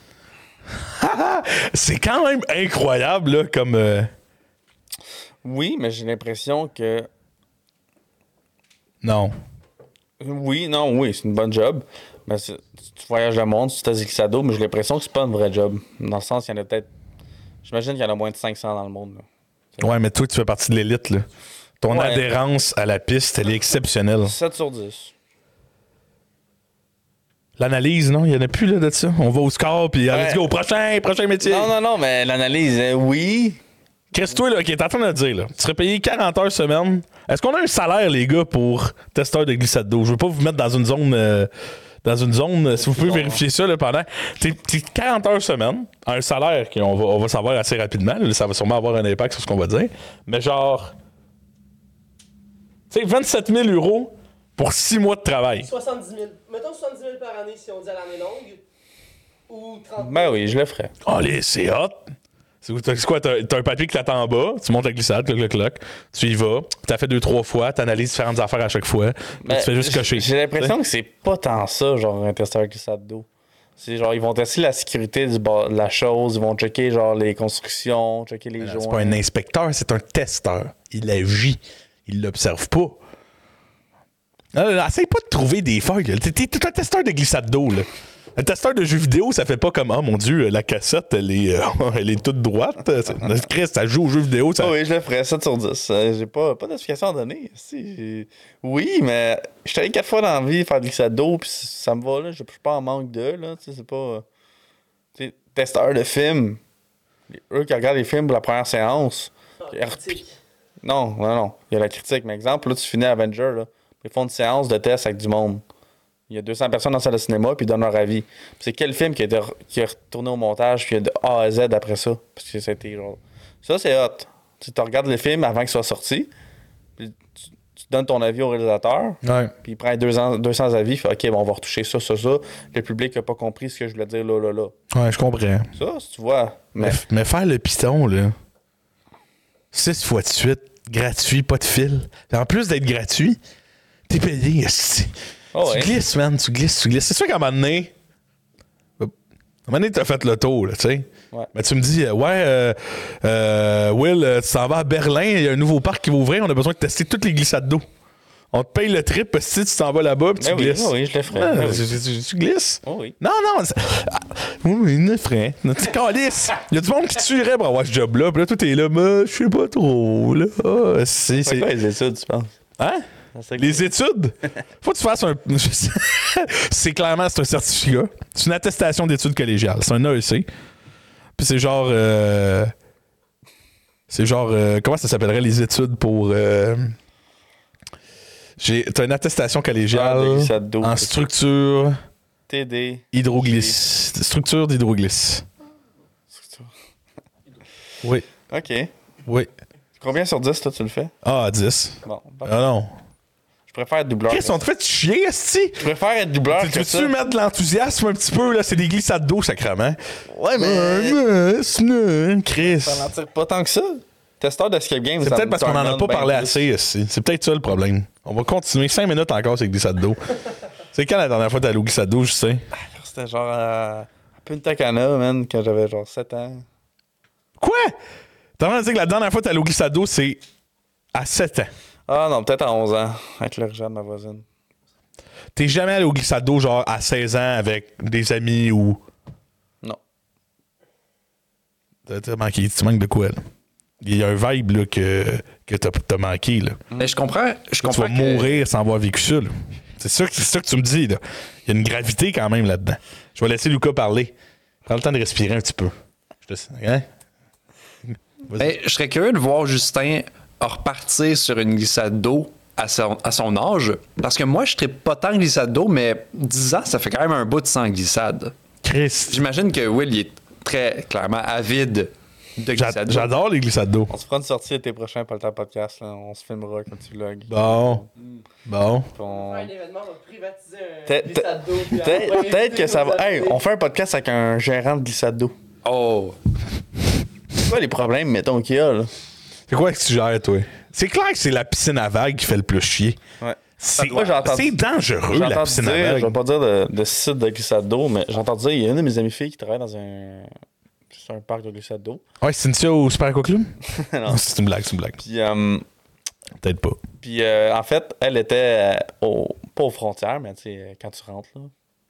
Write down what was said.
C'est quand même incroyable, là, comme. euh, Oui, mais j'ai l'impression que. Non. Oui, non, oui, c'est une bonne job. Mais c'est- tu- tu voyages le monde, tu t'as Xado, mais j'ai l'impression que c'est pas un vrai job. Dans le sens, il y en a peut-être. J'imagine qu'il y en a moins de 500 dans le monde. là. Ouais, mais toi, tu fais partie de l'élite, là. Ton Ouais. adhérence à la piste, elle est exceptionnelle. 7 sur 10. L'analyse, non? Il n'y en a plus, là, de ça. On va au score, puis on Ouais. dit au prochain, prochain métier. Non, non, non, mais l'analyse, euh, oui. Qu'est-ce que toi, là, qui est en train de le dire, là? Tu serais payé 40 heures semaine. Est-ce qu'on a un salaire, les gars, pour testeur de glissade d'eau? Je veux pas vous mettre dans une zone. euh, dans une zone, euh, si vous pouvez bon, vérifier ça là, pendant. T'es t'es 40 heures semaine, un salaire qu'on va, on va savoir assez rapidement. là, ça va sûrement avoir un impact sur ce qu'on va dire. Mais genre. Tu sais, 27 000 euros pour 6 mois de travail. 70 000. Mettons 70 000 par année si on dit à l'année longue. Ou 30 Ben oui, je le ferais. Oh, les, c'est hot! C'est quoi, t'as- c'est quoi? T'as t'as un papier qui t'attend en bas, tu montes la glissade, cloc, cloc, cloc, tu y vas, t'as fait deux, trois fois, t'analyses différentes affaires à chaque fois, puis Ben, tu fais juste j- cocher. J'ai l'impression que c'est pas tant ça, genre un testeur glissade d'eau. C'est genre, ils vont tester la sécurité du bord- de la chose, ils vont checker genre les constructions, checker les Ben, C'est joints. pas un inspecteur, c'est un testeur. Il agit, il l'observe pas. Non, non, non, essaye pas de trouver des feuilles. là. T'es- T'es tout un testeur de glissade d'eau, là. Un testeur de jeux vidéo, ça fait pas comme Oh mon dieu, la cassette, elle est, euh, elle est toute droite. C'est- Chris, ça joue aux jeux vidéo, ça. Ah oui, je le ferais, 7 sur 10. Euh, J'ai pas, pas d'explication à donner. Si, j'ai- oui, mais je suis allé quatre fois dans la vie faire du glissade d'eau, puis ça me va, là. Je je suis pas en manque de, là. Tu sais, c'est pas. Tu sais, testeur de films. Eux qui regardent les films pour la première séance. ils repi- Non, non, non. Il y a la critique. Mais exemple, là, tu finis Avenger, là. Ils font une séance de test avec du monde. Il y a 200 personnes dans la salle de cinéma, puis ils donnent leur avis. Puis c'est quel film qui a, été re- qui a retourné au montage, puis de A à Z après ça. Parce que c'était genre. Ça, c'est hot. Tu te regardes le film avant qu'il soit sorti, puis tu, tu donnes ton avis au réalisateur, Ouais. puis il prend 200, 200 avis, fait OK, bon, on va retoucher ça, ça, ça. Le public n'a pas compris ce que je voulais dire là, là, là. Ouais, je comprends. Ça, si tu vois. Mais, Mais mais faire le piston, là, six fois de suite, gratuit, pas de fil. En plus d'être gratuit, t'es payé. esti. Oh, ouais. Tu glisses, man, tu glisses, tu glisses. Ah C'est sûr qu'à un moment donné, à un moment donné, t'as fait le tour, là, tu sais. Ouais. Mais tu me dis, euh, ouais, euh, euh, Will, euh, tu s'en vas à Berlin, il y a un nouveau parc qui va ouvrir, on a besoin de tester toutes les glissades d'eau. On te paye le trip si tu t'en vas là-bas, puis tu Ben oui, glisses. oui, oui, je le ferais. Ah, Ben oui. tu- tu- tu glisses. Oh oui. Non, non. c'est- Ah, oui, oui, une frais. Notre petit calice. Il y a du monde qui tuerait pour avoir ce job-là. Puis là, tout est là. Mais je sais pas trop. Là. Ah, c'est, C'est c'est... quoi les études, tu penses? Hein? C'est quoi? Les études. Faut que tu fasses un. c'est clairement, c'est un certificat. C'est une attestation d'études collégiales. C'est un AEC. Puis c'est genre. euh, C'est genre. euh, Comment ça s'appellerait les études pour. euh, J'ai... T'as une attestation collégiale Ah, des glissades d'eau. en structure. TD. Hydroglisse. Structure d'hydroglisse. Oui. OK. Oui. Combien sur 10, toi, tu le fais? Ah, 10. Bon, Ah parfait. non. je préfère être doubleur. que Qu'est-ce ça. qu'on te fait chier, Esti? Je préfère être doubleur Tu que ça. veux-tu mettre de l'enthousiasme un petit peu, là? C'est des glissades d'eau, sacrement. Ouais, mais... Euh, euh, c'est une- Chris. Ça m'attire pas tant que ça. Testeur d'escape game, C'est ça peut-être me parce qu'on en a turn pas on bien parlé plus. assez, Esti. C'est peut-être ça le problème. On va continuer 5 minutes encore sur les glissades d'eau. C'est quand la dernière fois t'es allé aux glissades d'eau, je sais? C'était genre à, à Punta Cana, man, quand j'avais genre 7 ans. Quoi? T'es en train de dire que la dernière fois t'es allé aux glissades d'eau, c'est à 7 ans. Ah non, peut-être à 11 ans, avec l'argent de ma voisine. T'es jamais allé au glissade d'eau, genre, à 16 ans avec des amis ou. Non. T'as- t'as manqué- Tu manques de quoi, là? Il y a un vibe, là, que, que t'as t'as manqué, là. Mais je comprends. Je Tu comprends vas que- mourir sans avoir vécu ça, là. C'est ça, que- c'est ça que tu me dis, là. Il y a une gravité quand même là-dedans. Je vais laisser Lucas parler. Prends le temps de respirer un petit peu. Je te... Hein? Ben, je serais curieux de voir Justin repartir sur une glissade d'eau à son, à son âge. Parce que moi, je ne pas tant glissade d'eau, mais 10 ans, ça fait quand même un bout de sans glissade. Chris, J'imagine que Will, il est très clairement avide de j'a- glissade d'eau. j'adore les glissades d'eau. On se fera une sortie l'été prochain pour le temps podcast. Là. On se filmera quand tu logs. Bon, bon. Puis on- événement, on va privatiser Peut- glissade Peut-être peut-être que ça va. Hey, on fait un podcast avec un gérant de glissade d'eau. Oh! C'est quoi les problèmes, mettons, qu'il y a là? C'est quoi que tu gères, toi? C'est clair que c'est la piscine à vagues qui fait le plus chier. Ouais. C'est Moi, j'ai entendu- c'est dangereux, J'ai la entendu piscine dire, à je vais vagues. pas dire de, de site de glissade d'eau, mais j'ai entendu dire, il y a une de mes amies filles qui travaille dans un, sur un parc de glissade d'eau. Ouais, Cynthia au Super Aqua Club? Non. C'est une blague, c'est une blague. Puis, euh, Peut-être pas. puis euh, en fait, elle était euh, au, pas aux frontières, mais tu sais, euh, quand tu rentres, là.